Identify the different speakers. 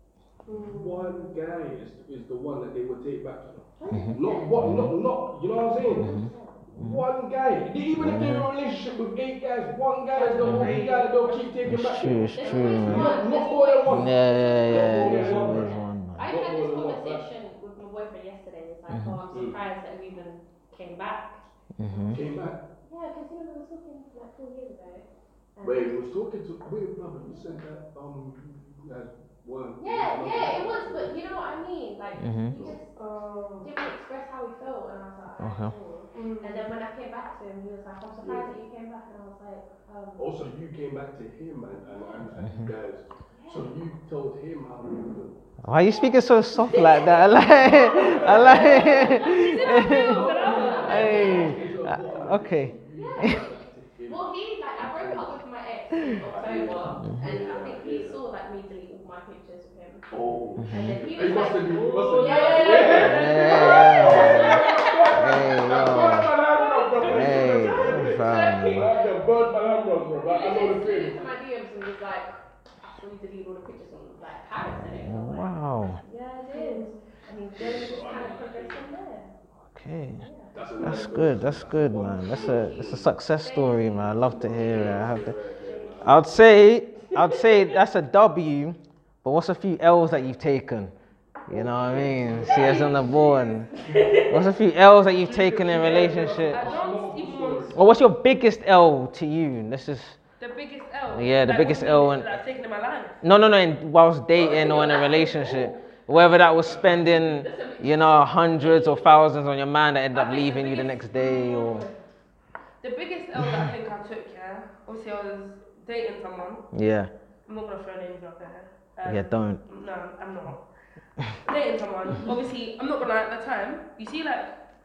Speaker 1: Yeah, one guy is, is the one that they will take back. You know?
Speaker 2: Mm-hmm.
Speaker 1: Not what, not not. You know what I'm saying? One guy, even if they're in a relationship with eight guys, one guy is the only guy that they'll keep taking back.
Speaker 2: true, it's true.
Speaker 1: Not, not more than
Speaker 2: yeah,
Speaker 1: one.
Speaker 2: yeah. There's always one. Man.
Speaker 3: I had this conversation with my boyfriend yesterday. It's like, oh, I'm surprised that we even came back.
Speaker 2: Mm-hmm.
Speaker 1: Came back.
Speaker 3: Yeah, because you know, we were talking like four years ago.
Speaker 1: Wait, he was talking to. Wait, brother, you said that. Um, you guys weren't.
Speaker 3: Yeah, yeah, it was, but you know what I mean? Like, we just
Speaker 4: Oh,
Speaker 3: didn't express how we felt, and I was like,
Speaker 2: Okay.
Speaker 3: oh.
Speaker 4: mm.
Speaker 3: And then when I came back to him, he was like, I'm surprised that you came back, and I was like, um,
Speaker 1: Also, you came back to him and, and, and,
Speaker 2: Mm-hmm.
Speaker 1: and you guys. So you told him how you feel.
Speaker 2: Why are you speaking so soft like that? I like, I like. hey, uh, okay.
Speaker 3: well, he, like, I broke up with my ex in October, and I think he saw, like, me delete all my pictures with him.
Speaker 1: Oh.
Speaker 3: And then he
Speaker 1: He
Speaker 3: was
Speaker 1: must
Speaker 3: like,
Speaker 1: have. He must have.
Speaker 3: yeah.
Speaker 2: Hey, fam.
Speaker 3: He just slid into my DMs and was like, I saw you delete all the pictures on, like, Paris today. And I was like,
Speaker 2: Wow.
Speaker 3: Yeah, I did. I mean, then we just kind of progressed from there.
Speaker 2: Okay. That's good. That's good, man. That's a it's a success story, man. I love to hear it. I have to, I'd say I'd say that's a W, but what's a few L's that you've taken? You know what I mean? See us on the board. What's a few L's that you've taken in relationships?
Speaker 4: I don't even want to
Speaker 2: Or what's your biggest L to you? Let's just
Speaker 4: The biggest L.
Speaker 2: Yeah, the
Speaker 4: Like,
Speaker 2: biggest
Speaker 4: obviously,
Speaker 2: L in-
Speaker 4: that I've taken in my life.
Speaker 2: no, no, no. In, whilst dating or in a relationship, whether that was spending, you know, hundreds or thousands on your man that ended up leaving you the next day, or
Speaker 4: The biggest L that I think I took, yeah. Obviously, I was dating someone.
Speaker 2: yeah,
Speaker 4: I'm not gonna throw names out there. Um,
Speaker 2: yeah, don't.
Speaker 4: No, I'm not. dating someone. Obviously, I'm not gonna lie. At the time, you see, like,